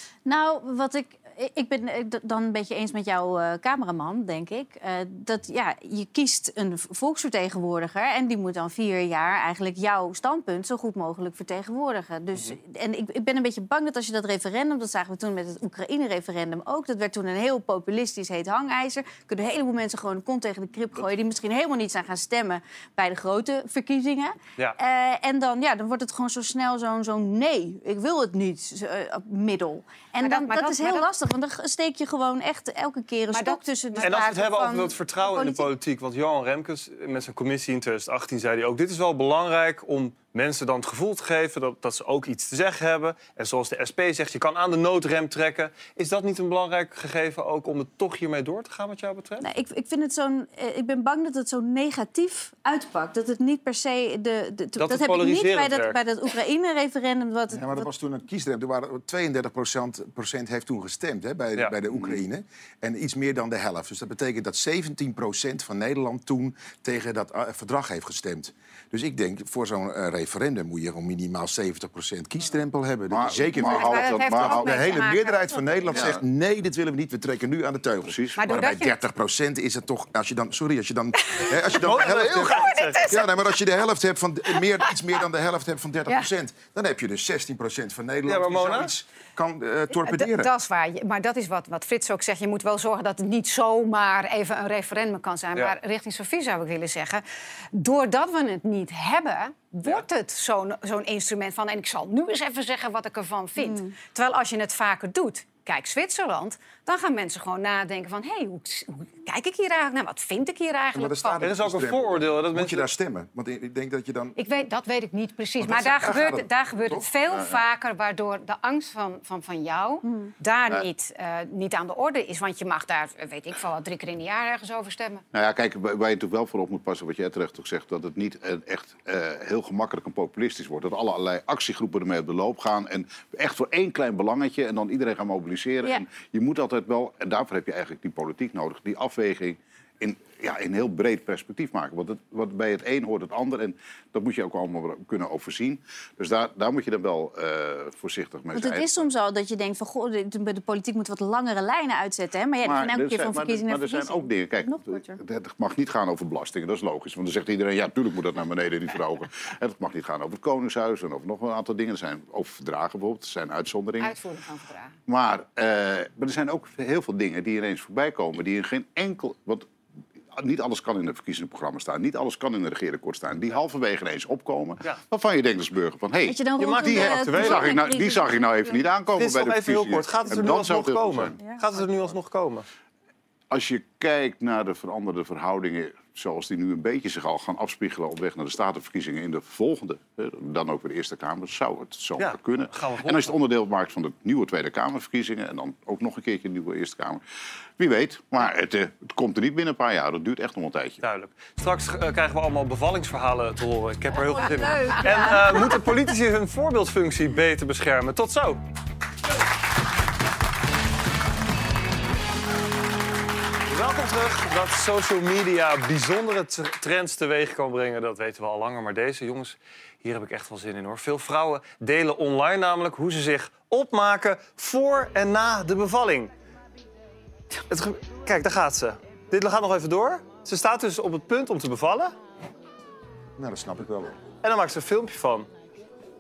Nou, wat ik, ik ben het dan een beetje eens met jouw eh, cameraman, denk ik. Eh, dat ja, je kiest een volksvertegenwoordiger en die moet dan vier jaar eigenlijk jouw standpunt zo goed mogelijk vertegenwoordigen. Dus, En ik, ik ben een beetje bang dat als je dat referendum, dat zagen we toen met het Oekraïne-referendum ook, dat werd toen een heel populistisch heet hangijzer. Kunnen een heleboel mensen gewoon de kont tegen de krip gooien die misschien helemaal niet zijn gaan stemmen bij de grote verkiezingen. Ja. Eh, en dan, ja, dan wordt het gewoon zo snel zo'n zo'n nee, ik wil het niet zo, eh, middel. En dan, maar dat, dat- is heel dat- lastig, want dan steek je gewoon echt elke keer een Maar stok dat- tussen de En als we het hebben van over het vertrouwen in de politiek. politiek... want Johan Remkes met zijn commissie in 2018 zei hij ook... dit is wel belangrijk om mensen dan het gevoel te geven... Dat, dat ze ook iets te zeggen hebben. En zoals de SP zegt, je kan aan de noodrem trekken. Is dat niet een belangrijk gegeven ook om het toch hiermee door te gaan wat jou betreft? Nee, ik, ik, vind het zo'n, eh, ik ben bang dat het zo negatief uitpakt. Dat het niet per se... De, de, Dat het heb ik niet bij dat, bij dat Oekraïne-referendum. Wat, Ja, maar dat wat- was toen een kiesdrempel. Er waren 32 procent, procent heeft toen gestemd hè, bij, Ja. bij de Oekraïne. En iets meer dan de helft. Dus dat betekent dat 17 procent van Nederland toen tegen dat eh, verdrag heeft gestemd. Dus ik denk, voor zo'n eh, referendum moet je gewoon minimaal 70 procent kiesdrempel hebben. Dat Maar- zeker maar Maar dat maar de hele meerderheid van Nederland Ja. zegt nee, dit willen we niet. We trekken nu aan de teugels. Precies. Maar Maar bij doordat je- 30 procent is het toch, als je dan, sorry, als je dan, hè, als je dan de Oh, helft heel hebt, ja, nee, maar als je de helft hebt van meer, iets meer dan de helft hebt van 30 procent, dan heb je dus 16 procent van Nederland Ja, maar die Mona? zoiets kan eh, torpederen. Dat is waar. Maar dat is wat, wat Frits ook zegt. Je moet wel zorgen dat het niet zomaar even een referendum kan zijn. Ja. Maar richting Sofie zou ik willen zeggen... doordat we het niet hebben, wordt het zo'n zo'n instrument van... en ik zal nu eens even zeggen wat ik ervan vind. Mm. Terwijl als je het vaker doet... Kijk, Zwitserland, dan gaan mensen gewoon nadenken van... hé, hey, hoe, hoe kijk ik hier eigenlijk naar? Wat vind ik hier Maar eigenlijk staat van? Er is ook een vooroordeel, dat Moet mensen- je daar stemmen? Want ik denk dat je dan... Ik weet, dat weet ik niet precies. Maar dat- daar daar gebeurt, het, daar gebeurt het veel Ja, ja. vaker... waardoor de angst van, van, van jou daar Ja. niet, eh, niet aan de orde is. Want je mag daar, weet ik veel, wat, drie keer in een jaar ergens over stemmen. Nou ja, kijk, waar je natuurlijk wel voor op moet passen, wat jij terecht ook zegt, dat het niet eh, echt eh, heel gemakkelijk en populistisch wordt. Dat allerlei actiegroepen ermee op de loop gaan en echt voor één klein belangetje en dan iedereen gaan mobiliseren. Ja. En je moet altijd wel, en daarvoor heb je eigenlijk die politiek nodig, die afweging in ja, in heel breed perspectief maken. Want het, wat bij het een hoort het ander. En dat moet je ook allemaal kunnen overzien. Dus daar, daar moet je dan wel eh, voorzichtig mee Want zijn. het is soms al dat je denkt van goh, de, de- de politiek moet wat langere lijnen uitzetten. Hè? Maar ja, gaan elke er keer zijn- van maar, verkiezing maar er zijn ook dingen. Kijk, het mag niet gaan over belastingen, dat is logisch. Want dan zegt iedereen, ja, natuurlijk moet dat naar beneden, die verhogen. En het mag niet gaan over het Koningshuis en over nog een aantal dingen. Er zijn over verdragen bijvoorbeeld, er zijn uitzonderingen. Uitvoering van verdragen. Maar, eh, maar er zijn ook heel veel dingen die ineens voorbij komen. Die in geen enkel. Want niet alles kan in het verkiezingsprogramma staan. Niet alles kan in een regeerakkoord staan. Die halverwege ineens opkomen. Waarvan je denkt als burger van... Hé, Dat je die, de zag ik nou, die zag ik nou even niet aankomen bij de nog even heel verkiezingen. kort. Gaat het er nu alsnog komen? Gaat het er nu alsnog komen? Als je kijkt naar de veranderde verhoudingen... zoals die nu een beetje zich al gaan afspiegelen... op weg naar de statenverkiezingen in de volgende... hè, dan ook weer de Eerste Kamer, zou het zo Ja, kunnen. En als je het onderdeel maakt van de nieuwe Tweede Kamerverkiezingen... en dan ook nog een keertje de nieuwe Eerste Kamer... wie weet. Maar het, eh, het komt er niet binnen een paar jaar. Dat duurt echt nog een tijdje. Duidelijk. Straks eh, krijgen we allemaal bevallingsverhalen te horen. Ik heb er heel veel zin in. En eh, moeten politici hun voorbeeldfunctie beter beschermen? Tot zo. Terug. Dat social media bijzondere trends teweeg kan brengen, dat weten we al langer. Maar deze jongens, hier heb ik echt wel zin in hoor. Veel vrouwen delen online namelijk hoe ze zich opmaken voor en na de bevalling. Het Kijk, daar gaat ze. Dit gaat nog even door. Ze staat dus op het punt om te bevallen. Nou, dat snap ik wel. hoor. En dan maakt ze een filmpje van.